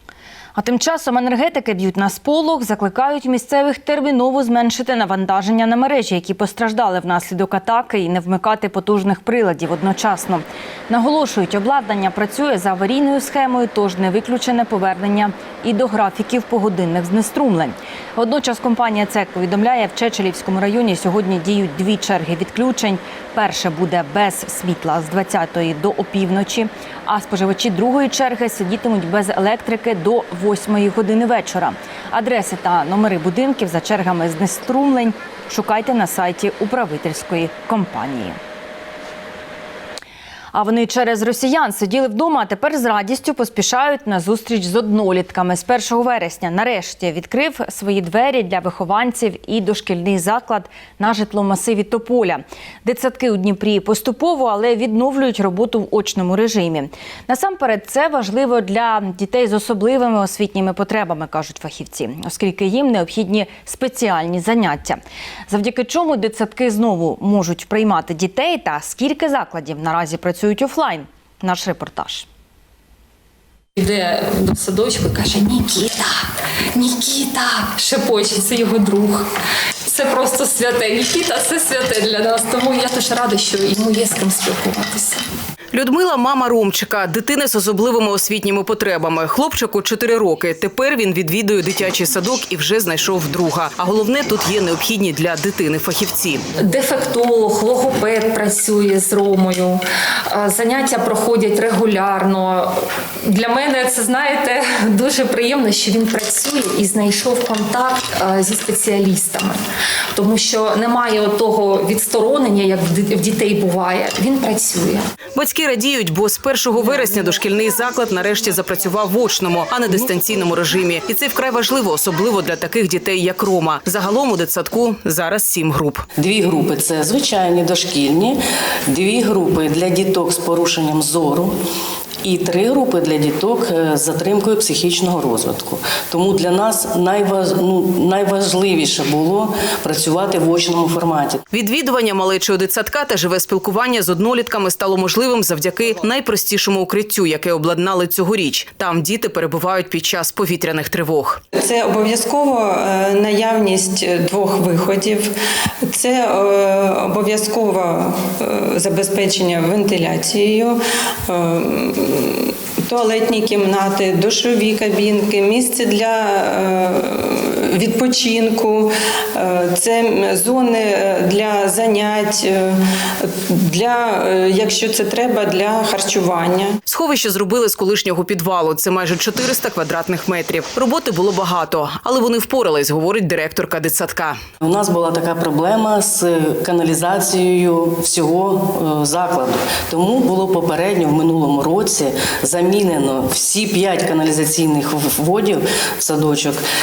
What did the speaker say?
А тим часом енергетики б'ють на сполох, закликають місцевих терміново зменшити навантаження на мережі, які постраждали внаслідок атаки, і не вмикати потужних приладів одночасно. Наголошують, обладнання працює за аварійною схемою, тож не виключене повернення і до графіків погодинних знеструмлень. Водночас компанія ЦЕК повідомляє, в Чечелівському районі сьогодні діють дві черги відключень. Перше буде без світла з 20-ї до опівночі, а споживачі другої черги сидітимуть без електрики до 8 години вечора. Адреси та номери будинків за чергами знеструмлень шукайте на сайті управительської компанії. А вони через росіян сиділи вдома, а тепер з радістю поспішають на зустріч з однолітками. З 1 вересня нарешті відкрив свої двері для вихованців і дошкільний заклад на житломасиві Тополя. Дитсадки у Дніпрі поступово, але відновлюють роботу в очному режимі. Насамперед, це важливо для дітей з особливими освітніми потребами, кажуть фахівці, оскільки їм необхідні спеціальні заняття. Завдяки чому дитсадки знову можуть приймати дітей та скільки закладів наразі працюють офлайн. Наш репортаж. Йде до садочку і каже: Нікіта, Нікіта, шепоче, це його друг. Це просто святе. Нікіта це святе для нас. Тому я теж рада, що йому є з ким спілкуватися. Людмила мама Ромчика, дитини з особливими освітніми потребами. Хлопчику 4 роки. Тепер він відвідує дитячий садок і вже знайшов друга. А головне, тут є необхідні для дитини фахівці. Дефектолог, логопед працює з Ромою. Заняття проходять регулярно. Для мене це знаєте дуже приємно, що він працює і знайшов контакт зі спеціалістами, тому що немає того відсторонення, як в в дітей буває. Він працює. Батьки радіють, бо з 1 вересня дошкільний заклад нарешті запрацював в очному, а не дистанційному режимі. І це вкрай важливо, особливо для таких дітей, як Рома. Загалом у дитсадку зараз сім груп. Дві групи це звичайні дошкільні, дві групи для діток з порушенням зору. І три групи для діток е, з затримкою психічного розвитку. Тому для нас найваж... ну, найважливіше було працювати в очному форматі. Відвідування малечого дитсадка та живе спілкування з однолітками стало можливим завдяки найпростішому укриттю, яке обладнали цьогоріч. Там діти перебувають під час повітряних тривог. Це обов'язково е, наявність двох виходів, це е, обов'язково забезпечення вентиляцією, туалетні кімнати, душові кабінки, місце для е, відпочинку, е, це зони для занять, е, для, е, якщо це треба, для харчування. Сховище зробили з колишнього підвалу. Це майже 400 квадратних метрів. Роботи було багато, але вони впорались, говорить директорка дитсадка. У нас була така проблема з каналізацією всього е, закладу. Тому було попередньо в минулому році замінено всі п'ять каналізаційних вводів в садочок.